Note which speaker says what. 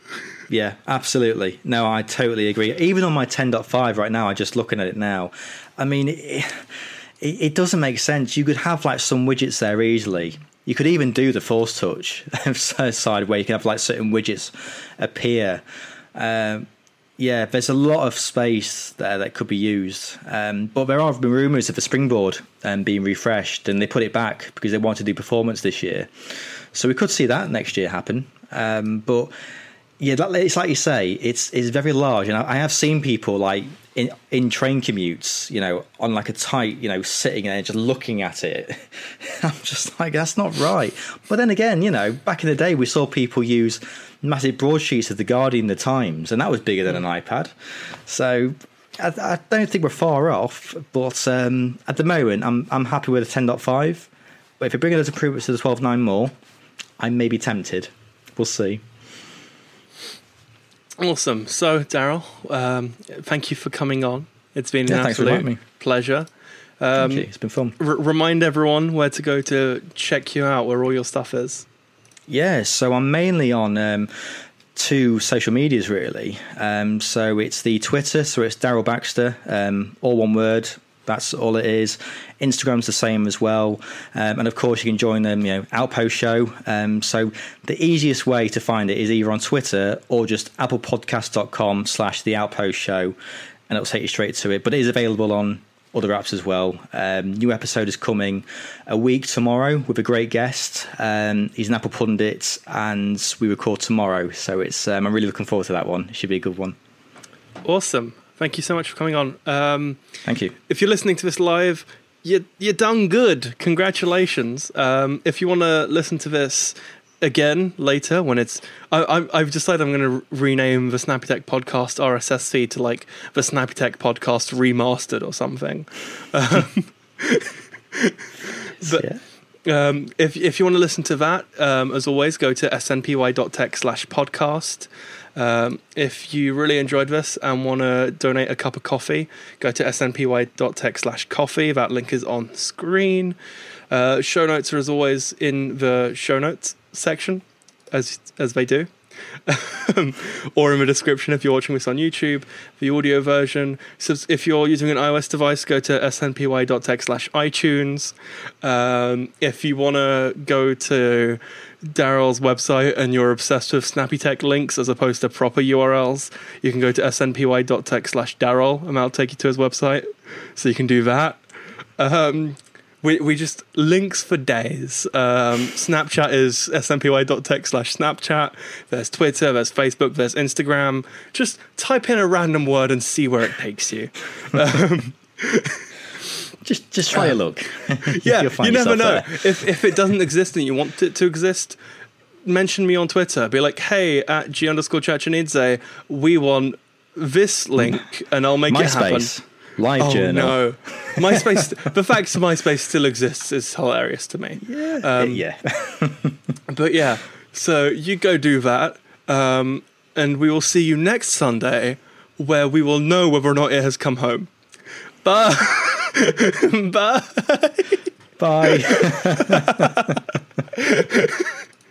Speaker 1: Yeah, absolutely. No, I totally agree. Even on my 10.5 right now, I'm just looking at it now. I mean, it, it, it doesn't make sense. You could have like some widgets there easily. You could even do the force touch side where you can have like certain widgets appear. Um, yeah, there's a lot of space there that could be used. Um, but there have been rumours of the springboard um, being refreshed, and they put it back because they want to do performance this year. So we could see that next year happen. Um, but yeah, it's like you say, it's it's very large, and I have seen people like in in train commutes, you know, on like a tight, you know, sitting there just looking at it. I'm just like, that's not right. But then again, you know, back in the day, we saw people use massive broadsheets of the Guardian, the Times, and that was bigger than an iPad. So I, I don't think we're far off. But um, at the moment, I'm I'm happy with a 10.5. But if you bring those improvements to the 12.9 more, I may be tempted. We'll see.
Speaker 2: Awesome. So, Daryl, um, thank you for coming on. It's been yeah, an absolute pleasure.
Speaker 1: Um, It's been fun.
Speaker 2: R- remind everyone where to go to check you out, where all your stuff is.
Speaker 1: Yeah, so I'm mainly on um, two social medias, really. Um, so it's the Twitter, so it's Daryl Baxter, um, all one word, that's all it is. Instagram's the same as well, um, and of course you can join them. You know, Outpost Show. Um, so the easiest way to find it is either on Twitter or just applepodcast.com slash the Outpost Show, and it'll take you straight to it. But it is available on other apps as well. Um, new episode is coming a week tomorrow with a great guest. Um, he's an Apple pundit, and we record tomorrow. So it's um, I'm really looking forward to that one. It should be a good one.
Speaker 2: Awesome. Thank you so much for coming on. Um,
Speaker 1: Thank you.
Speaker 2: If you're listening to this live, you you done good. Congratulations. Um, if you want to listen to this again later when it's I, I have decided I'm going to rename the Snappy Tech podcast RSS feed to like the Snappy Tech podcast remastered or something. Um, but yeah. um, if if you want to listen to that, um, as always, go to snpy.tech slash podcast. Um, if you really enjoyed this and want to donate a cup of coffee, go to snpy.tech slash coffee. That link is on screen. Uh, show notes are as always in the show notes section, as as they do. or in the description if you're watching this on YouTube, the audio version. So if you're using an iOS device, go to snpy.tech slash iTunes. Um, if you want to go to Daryl's website and you're obsessed with Snappy Tech links as opposed to proper URLs, you can go to snpy.tech slash Daryl and that'll take you to his website. So you can do that. Um, we, we just links for days. Um, Snapchat is snpy.tech slash Snapchat. There's Twitter, there's Facebook, there's Instagram. Just type in a random word and see where it takes you. Um,
Speaker 1: just just try a look.
Speaker 2: yeah, you never know. If if it doesn't exist and you want it to exist, mention me on Twitter. Be like, hey, at g underscore chachanidze, we want this link, and I'll make MySpace. it happen.
Speaker 1: Live oh, journal.
Speaker 2: No, MySpace. the fact that MySpace still exists is hilarious to me.
Speaker 1: Yeah. Um, yeah.
Speaker 2: but yeah, so you go do that, um, and we will see you next Sunday, where we will know whether or not it has come home. Bye. Bye.
Speaker 1: Bye.